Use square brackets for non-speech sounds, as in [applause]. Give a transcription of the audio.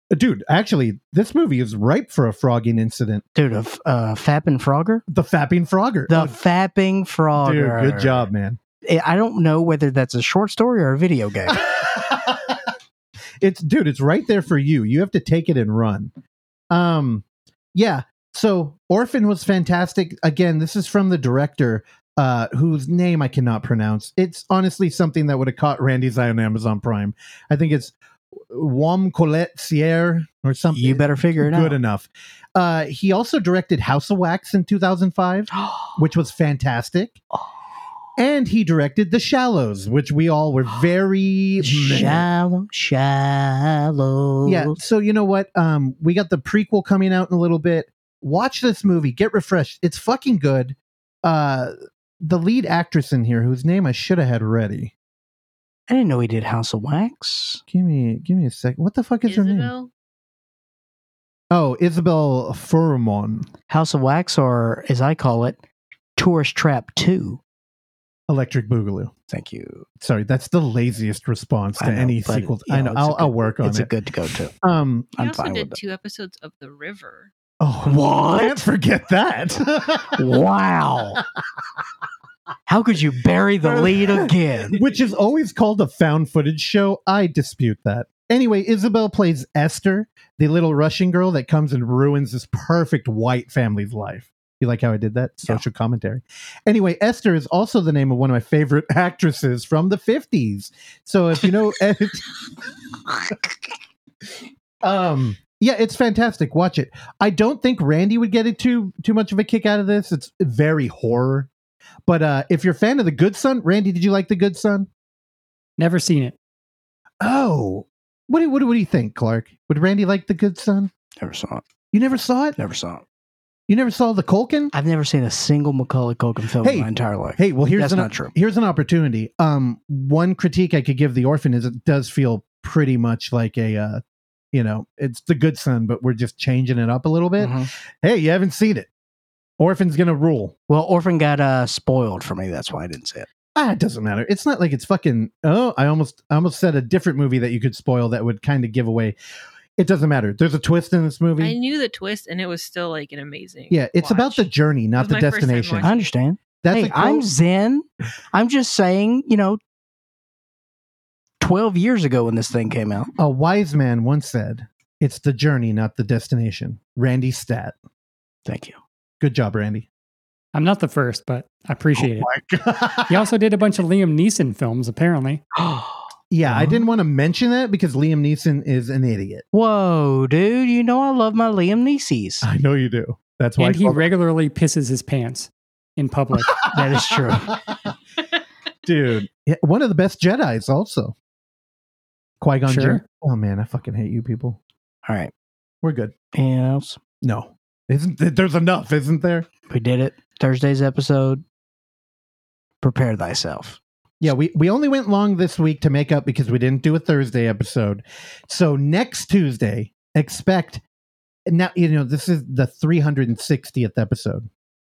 Uh, Dude, actually, this movie is ripe for a frogging incident. Dude, a f- uh, fapping frogger? The fapping Frogger. The Oh, fapping frogger. dude, good job, man. I- I don't know whether that's a short story or a video [laughs] game. it's dude, it's right there for you. You have to take it and run. Um, yeah. So Orphan was fantastic. Again, this is from the director, uh, whose name I cannot pronounce. It's honestly something that would have caught Randy's eye on Amazon Prime. I think it's Wam Colette Sierre or something. you better figure it Good out. Good enough. Uh, he also directed House of Wax in 2005, [gasps] which was fantastic. And he directed The Shallows, which we all were [gasps] very shallow, shallow. yeah. So you know what? Um, we got the prequel coming out in a little bit. Watch this movie. Get refreshed. It's fucking good. Uh, the lead actress in here, whose name I should have had ready. I didn't know he did House of Wax. Give me, give me a second. What the fuck is her name? Oh, Isabelle Fuhrman, House of Wax, or as I call it, Tourist Trap 2. Electric Boogaloo. Thank you. Sorry, that's the laziest response to know, any but, sequel. I know, know. it's a I'll, I'll work on It's it. It's a good to go to. um. He I'm also fine did with it. two episodes of The River. Oh, What? Can't forget that. [laughs] Wow. How could you bury the lead again? which is always called a found footage show. I dispute that. Anyway, Isabelle plays Esther, the little Russian girl that comes and ruins this perfect white family's life. You like how I did that? Yeah. Social commentary. Anyway, Esther is also the name of one of my favorite [laughs] actresses from the 50s. So if you know [laughs] um yeah, it's fantastic. Watch it. I don't think Randy would get it too too much of a kick out of this. It's very horror. But uh if you're a fan of The Good Son, Randy, did you like The Good Son? Never seen it. Oh, what do, what do, what do you think, Clark? Would Randy like The Good Son? Never saw it. You never saw it? Never saw it. You never saw The Culkin? I've never seen a single Macaulay Culkin film Hey, in my entire life. Hey, well here's That's an not true. here's an opportunity. Um, one critique I could give The Orphan is it does feel pretty much like a, uh, you know, it's The Good Son, but we're just changing it up a little bit. Mhm. Hey, you haven't seen it. Orphan's gonna rule. Well, Orphan got uh, spoiled for me. That's why I didn't see it. Ah, it doesn't matter. It's not like it's fucking. Oh, I almost, I almost said a different movie that you could spoil that would kind of give away. It doesn't matter. There's a twist in this movie. I knew the twist, and it was still like an amazing. yeah, it's about the journey, not the my first time destination. I understand. That's hey, a quote- I'm Zen. I'm just saying, you know, 12 years ago when this thing came out. A wise man once said, "It's the journey, not the destination." Randy Stat. Thank you. Good job, Randy. I'm not the first, but I appreciate oh it. it. [laughs] He also did a bunch of Liam Neeson films, apparently. [gasps] [gasps] [gasps] yeah, I didn't uh-huh. want to mention that because Liam Neeson is an idiot. Whoa, dude. You know I love my Liam Neese's. I know you do. That's why. And he called- regularly pisses his pants in public. [laughs] That is true. [laughs] dude. One of the best Jedi's, also. Qui Gon Sure. Jinn. Oh man, I fucking hate you people. All right. We're good. Anything else? No, isn't th- there's enough, isn't there? We did it. Thursday's episode. Prepare thyself. Yeah, we, we only went long this week to make up because we didn't do a Thursday episode. So next Tuesday, expect now you know this is the 360th episode.